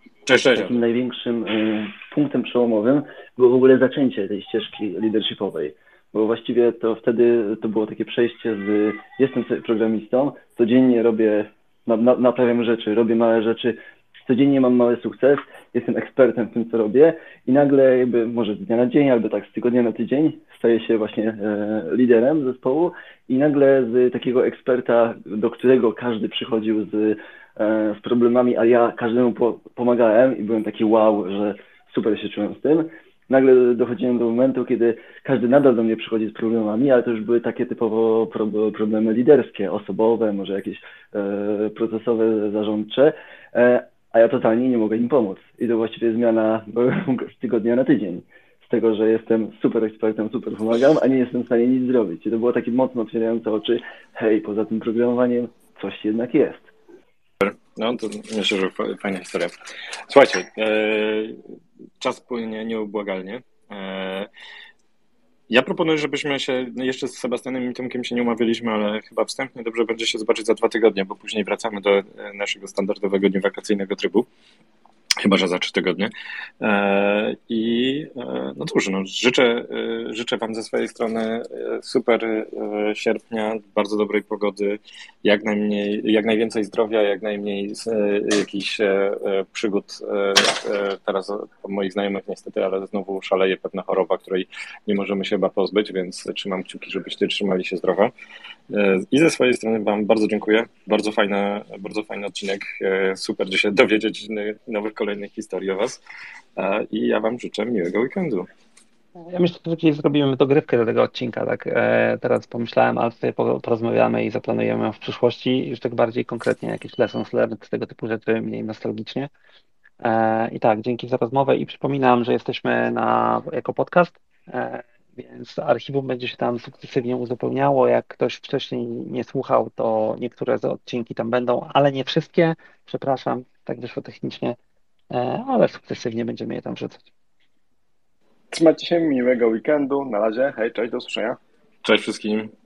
Cześć, cześć. takim największym y, punktem przełomowym było w ogóle zaczęcie tej ścieżki leadershipowej. Bo właściwie to wtedy to było takie przejście z jestem programistą, codziennie robię, na, na, naprawiam rzeczy, robię małe rzeczy, codziennie mam mały sukces, jestem ekspertem w tym, co robię i nagle jakby może z dnia na dzień albo tak z tygodnia na tydzień staję się właśnie e, liderem zespołu i nagle z takiego eksperta, do którego każdy przychodził z E, z problemami, a ja każdemu po, pomagałem i byłem taki wow, że super się czułem z tym. Nagle dochodziłem do momentu, kiedy każdy nadal do mnie przychodzi z problemami, ale to już były takie typowo problemy liderskie, osobowe, może jakieś e, procesowe, zarządcze, e, a ja totalnie nie mogę im pomóc. I to właściwie zmiana z tygodnia na tydzień. Z tego, że jestem super ekspertem, super pomagam, a nie jestem w stanie nic zrobić. I to było takie mocno otwierające oczy, hej, poza tym programowaniem coś jednak jest. No to myślę, że fajna historia. Słuchajcie, e, czas płynie nieubłagalnie. E, ja proponuję, żebyśmy się jeszcze z Sebastianem i Tomkiem się nie umawialiśmy, ale chyba wstępnie dobrze będzie się zobaczyć za dwa tygodnie, bo później wracamy do naszego standardowego dnia wakacyjnego trybu chyba że za trzy tygodnie. E, I e, no cóż, no, życzę, e, życzę Wam ze swojej strony super sierpnia, bardzo dobrej pogody, jak najmniej, jak najwięcej zdrowia, jak najmniej jakichś przygód. Teraz moich znajomych niestety, ale znowu szaleje pewna choroba, której nie możemy się chyba pozbyć, więc trzymam kciuki, żebyście trzymali się zdrowo. I ze swojej strony Wam bardzo dziękuję. Bardzo fajny, bardzo fajny odcinek. Super dzisiaj dowiedzieć nowych kolejnych historii o Was. I ja Wam życzę miłego weekendu. Ja myślę, że dzisiaj zrobimy dogrywkę do tego odcinka. Tak? E, teraz pomyślałem, ale sobie porozmawiamy i zaplanujemy w przyszłości już tak bardziej konkretnie jakieś lessons learned, tego typu rzeczy, mniej nostalgicznie. E, I tak, dzięki za rozmowę i przypominam, że jesteśmy na, jako podcast. E, więc archiwum będzie się tam sukcesywnie uzupełniało. Jak ktoś wcześniej nie słuchał, to niektóre z odcinki tam będą, ale nie wszystkie. Przepraszam, tak wyszło technicznie, e, ale sukcesywnie będziemy je tam wrzucać. Trzymajcie się, miłego weekendu. Na razie, hej, cześć, do usłyszenia. Cześć wszystkim.